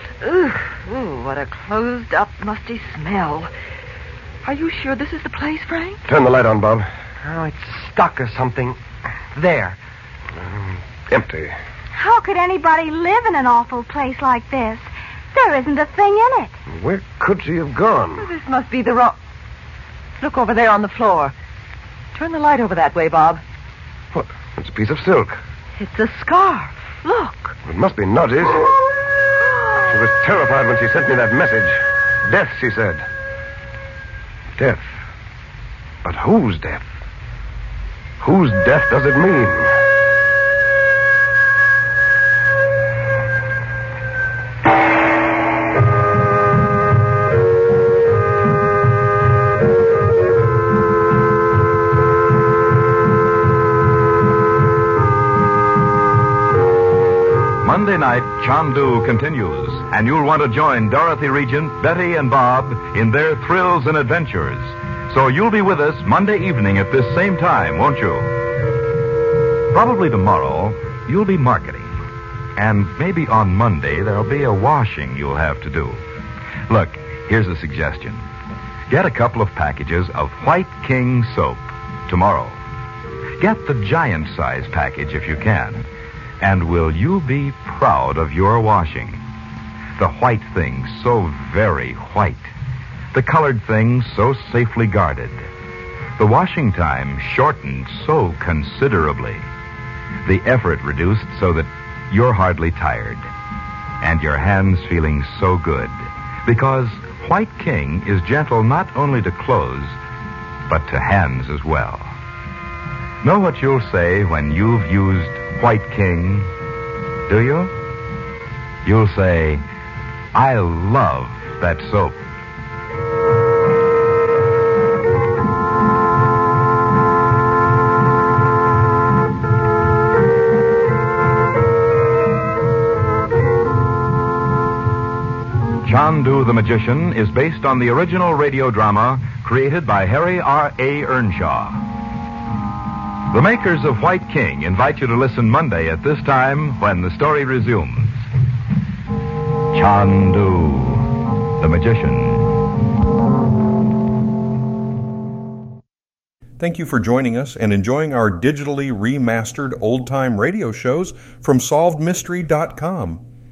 Ooh, ooh, what a closed up, musty smell. Are you sure this is the place, Frank? Turn the light on, Bob. Oh, it's stuck or something. There. Um, Empty. How could anybody live in an awful place like this? There isn't a thing in it. Where could she have gone? This must be the wrong. Look over there on the floor. Turn the light over that way, Bob. What? It's a piece of silk. It's a scarf. Look. It must be Noddy's. She was terrified when she sent me that message. Death, she said. Death. But whose death? Whose death does it mean? Monday night, Chandu continues, and you'll want to join Dorothy Regent, Betty, and Bob in their thrills and adventures. So you'll be with us Monday evening at this same time, won't you? Probably tomorrow, you'll be marketing. And maybe on Monday, there'll be a washing you'll have to do. Look, here's a suggestion get a couple of packages of White King soap tomorrow. Get the giant size package if you can. And will you be proud of your washing? The white thing so very white. The colored thing so safely guarded. The washing time shortened so considerably. The effort reduced so that you're hardly tired. And your hands feeling so good. Because White King is gentle not only to clothes, but to hands as well. Know what you'll say when you've used White King, do you? You'll say, I love that soap. Chandu the Magician is based on the original radio drama created by Harry R. A. Earnshaw. The makers of White King invite you to listen Monday at this time when the story resumes. Chandu the Magician. Thank you for joining us and enjoying our digitally remastered old time radio shows from SolvedMystery.com.